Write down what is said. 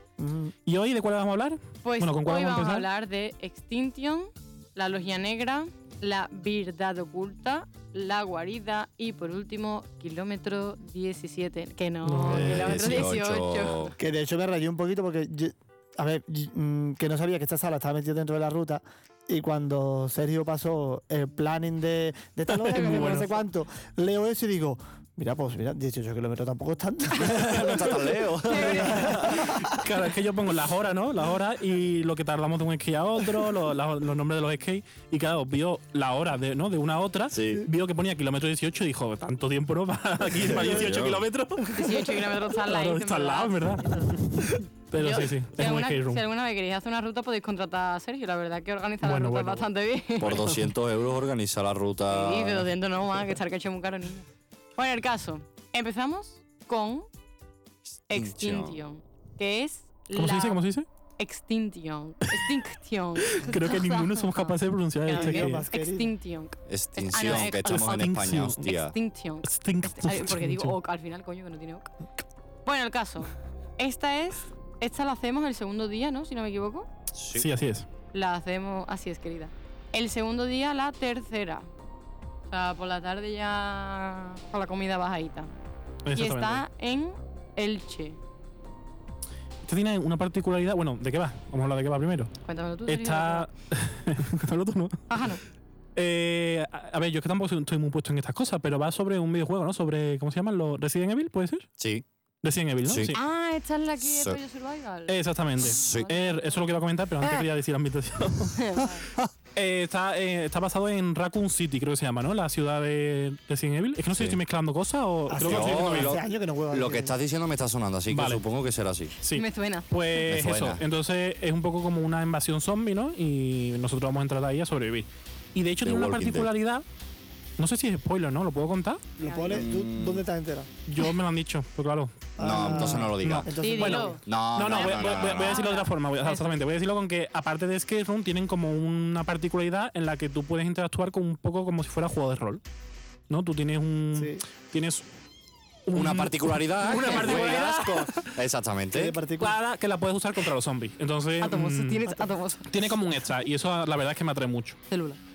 Mm, ¿Y hoy de cuál vamos a hablar? Pues bueno, ¿con cuál hoy vamos a vamos a empezar? hablar de Extinction, la logia negra, la verdad oculta, la guarida y por último, kilómetro 17. Que no, No, Eh, kilómetro 18. 18. Que de hecho me rayé un poquito porque. yo- a ver, y- mm, que no sabía que esta sala estaba metida dentro de la ruta. Y cuando Sergio pasó el planning de, de esta noche, Es muy no sé bueno. cuánto, leo eso y digo, mira, pues mira, 18 kilómetros tampoco es tanto. No está tan lejos. Claro, es que yo pongo las horas, ¿no? Las horas y lo que tardamos de un skate a otro, lo- la- los, nombres de los skates. Y claro, vio la hora de, ¿no? de una a otra, Sí. vio que ponía kilómetro 18 y dijo, tanto tiempo no para aquí para 18 Yo. kilómetros. 18 kilómetros está al Claro, lado. está al lado, ¿verdad? Pero sí, sí, Si es un alguna, skate room. si alguna vez queréis hacer una ruta, podéis contratar a Sergio. La verdad que organiza la Bueno, ruta bueno, bastante bien. Por 200 euros organiza la ruta. Sí, pero 200 no más, que estar cacho es muy caro, niño. Bueno, el caso. Empezamos con Extinction, que es ¿Cómo la se dice? ¿Cómo se dice? Extinction. Extinction. Creo que ninguno somos capaces de pronunciar Claro, este que- Qué skate. más querido. Extinction. Extinción, Ah, no, que ex- estamos en España, extinción. hostia. Extinction. Ah. Ay, Porque digo ok al final, coño, que no tiene ok. Bueno, el caso. Esta es. Esta la hacemos el segundo día, ¿no? Si no me equivoco. Sí, así es. La hacemos. Así es, querida. El segundo día, la tercera. O sea, por la tarde ya. Con la comida bajadita. Y Exactamente. está en Elche. Este tiene una particularidad. Bueno, ¿de qué va? Vamos a hablar de qué va primero. Cuéntamelo tú. Sergio, Está. Cuéntalo tú, ¿no? que- Ajá, no. Eh, a a ver, yo es que tampoco soy- estoy muy puesto en estas cosas, pero va sobre un videojuego, ¿no? Sobre, ¿cómo se llaman? los ¿Resident Evil, puede ser? Sí. Resident Evil, ¿no? Sí. Ah, esta es la que es So- Toyo Survival. Exactamente. Er, Sí. Eh. Eh, eso lo que iba a comentar, pero antes quería decir la ambientación. Eh, está, eh, está basado en Raccoon City, creo que se llama, ¿no? La ciudad de, de Resident Evil. Es que no Sí. Ah, sé si estoy mezclando cosas o. Hace, creo que no, estoy diciendo bien. lo- hace años que no juego. Lo que estás diciendo me está sonando, así que Vale. supongo que será así. Sí. Me suena. Pues Me suena. eso, entonces es un poco como una invasión zombie, ¿no? Y nosotros vamos a entrar ahí a sobrevivir. Y de hecho The tiene una Walking Dead. particularidad, no sé si es spoiler, ¿no? ¿Lo puedo contar? ¿Lo puedo leer? ¿Tú dónde estás entera? Yo me lo han dicho, pues claro. No, entonces no lo digas. Entonces, Sí, bueno, dilo. Ah, No, No, no, voy, voy- voy- no, voy a no. decirlo de otra forma, voy- Eso. exactamente. Voy a decirlo con que, aparte de Escape Room, tienen como una particularidad en la que tú puedes interactuar con un poco como si fuera juego de rol. ¿No? Tú tienes un. Sí. Tienes. Una un- particularidad. Una que particularidad. juegas con- ¿qué Exactamente. de partícula? Clara que la puedes usar contra los zombies. Entonces. Átomos, mm, tienes átomos. tiene como un extra. Y eso, la verdad, es que me atrae mucho. Célula.